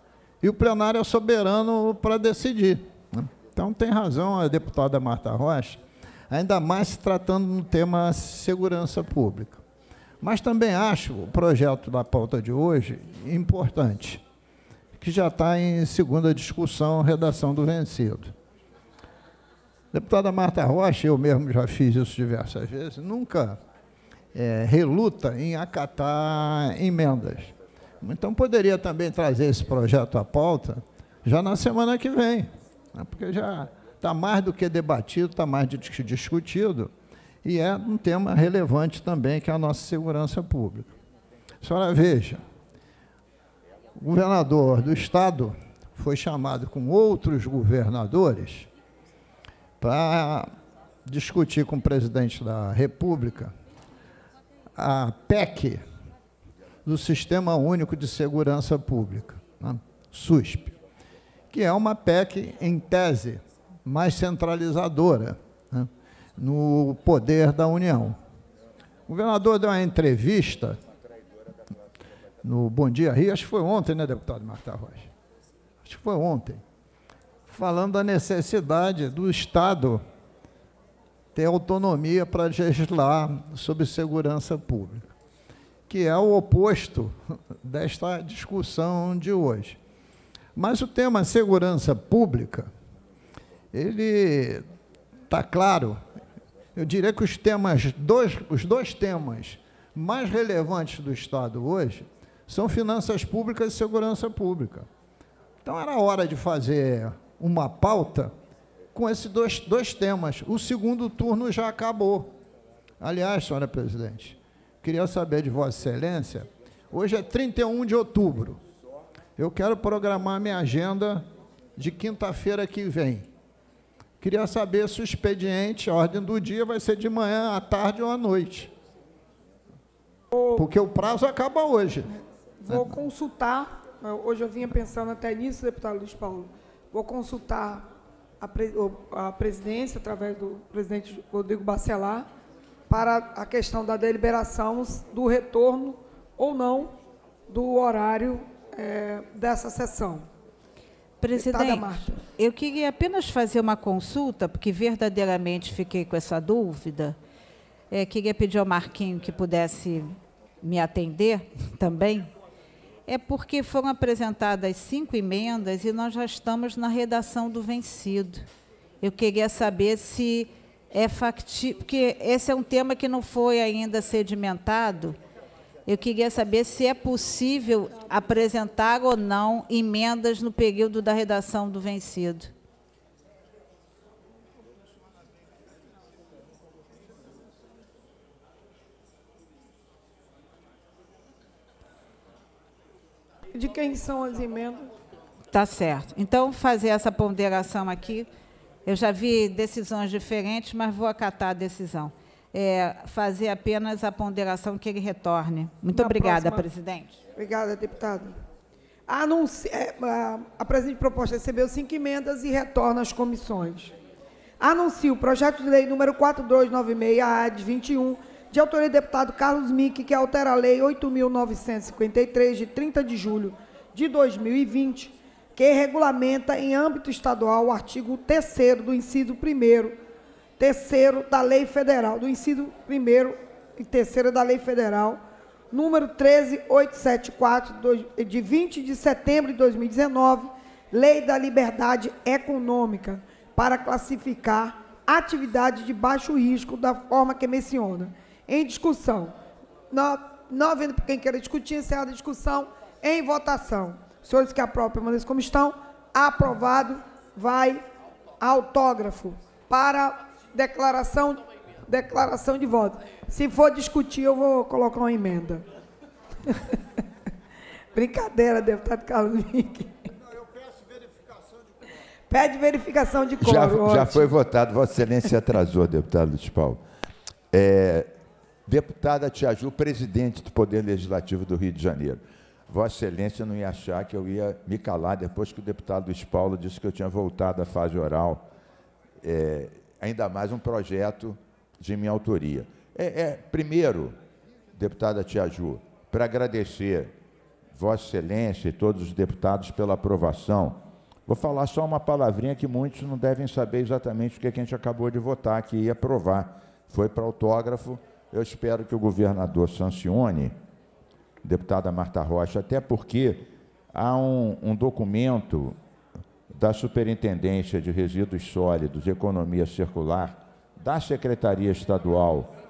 E o plenário é soberano para decidir. né? Então, tem razão a deputada Marta Rocha, ainda mais se tratando no tema segurança pública. Mas também acho o projeto da pauta de hoje importante, que já está em segunda discussão, redação do vencido. Deputada Marta Rocha, eu mesmo já fiz isso diversas vezes, nunca eh, reluta em acatar emendas. Então, poderia também trazer esse projeto à pauta já na semana que vem, né, porque já está mais do que debatido, está mais dis- discutido, e é um tema relevante também, que é a nossa segurança pública. A senhora veja, governador do Estado foi chamado com outros governadores para discutir com o presidente da República a PEC do Sistema Único de Segurança Pública, né? SUSP, que é uma PEC, em tese, mais centralizadora né? no poder da União. O governador deu uma entrevista no Bom Dia Rio, acho que foi ontem, né, deputado Marta Rocha? Acho que foi ontem, falando da necessidade do Estado ter autonomia para legislar sobre segurança pública, que é o oposto desta discussão de hoje. Mas o tema segurança pública, ele está claro. Eu diria que os temas, dois, os dois temas mais relevantes do Estado hoje são finanças públicas e segurança pública. Então era hora de fazer uma pauta com esses dois, dois temas. O segundo turno já acabou. Aliás, senhora presidente, queria saber de Vossa Excelência, hoje é 31 de outubro. Eu quero programar minha agenda de quinta-feira que vem. Queria saber se o expediente, a ordem do dia, vai ser de manhã, à tarde ou à noite. Porque o prazo acaba hoje. Vou consultar, hoje eu vinha pensando até nisso, deputado Luiz Paulo, vou consultar a, pre- a presidência, através do presidente Rodrigo Bacelar, para a questão da deliberação do retorno ou não do horário eh, dessa sessão. Presidente, eu queria apenas fazer uma consulta, porque verdadeiramente fiquei com essa dúvida. É, queria pedir ao Marquinho que pudesse me atender também. É porque foram apresentadas cinco emendas e nós já estamos na redação do vencido. Eu queria saber se é factível, porque esse é um tema que não foi ainda sedimentado. Eu queria saber se é possível apresentar ou não emendas no período da redação do vencido. De quem são as emendas? Tá certo. Então, fazer essa ponderação aqui. Eu já vi decisões diferentes, mas vou acatar a decisão. É, fazer apenas a ponderação que ele retorne. Muito Na obrigada, próxima. presidente. Obrigada, deputada. Anunci... É, a, a presente proposta recebeu cinco emendas e retorna às comissões. Anuncio o projeto de lei número 4296-A de 21, de autoria do deputado Carlos Mick, que altera a lei 8.953, de 30 de julho de 2020, que regulamenta em âmbito estadual o artigo 3 do inciso 1 terceiro da Lei Federal, do inciso 1 e 3 da Lei Federal, número 13874, de 20 de setembro de 2019, Lei da Liberdade Econômica, para classificar atividade de baixo risco da forma que menciona em discussão. Não, não havendo quem queira discutir, encerrada a discussão, em votação. Senhores que aprovam, permaneçam como estão. Aprovado, vai autógrafo para declaração, declaração de voto. Se for discutir, eu vou colocar uma emenda. Brincadeira, deputado Carlos Mick. Pede verificação de coro. Já, já foi votado, Vossa Excelência atrasou, deputado Luiz Paulo. É, Deputada Tia Ju, presidente do Poder Legislativo do Rio de Janeiro. Vossa Excelência não ia achar que eu ia me calar depois que o deputado Luiz Paulo disse que eu tinha voltado à fase oral, é, ainda mais um projeto de minha autoria. É, é primeiro, deputada Tia Ju, para agradecer Vossa Excelência e todos os deputados pela aprovação, vou falar só uma palavrinha que muitos não devem saber exatamente o que a gente acabou de votar, que ia aprovar. Foi para autógrafo eu espero que o governador sancione, deputada Marta Rocha, até porque há um, um documento da Superintendência de Resíduos Sólidos e Economia Circular, da Secretaria Estadual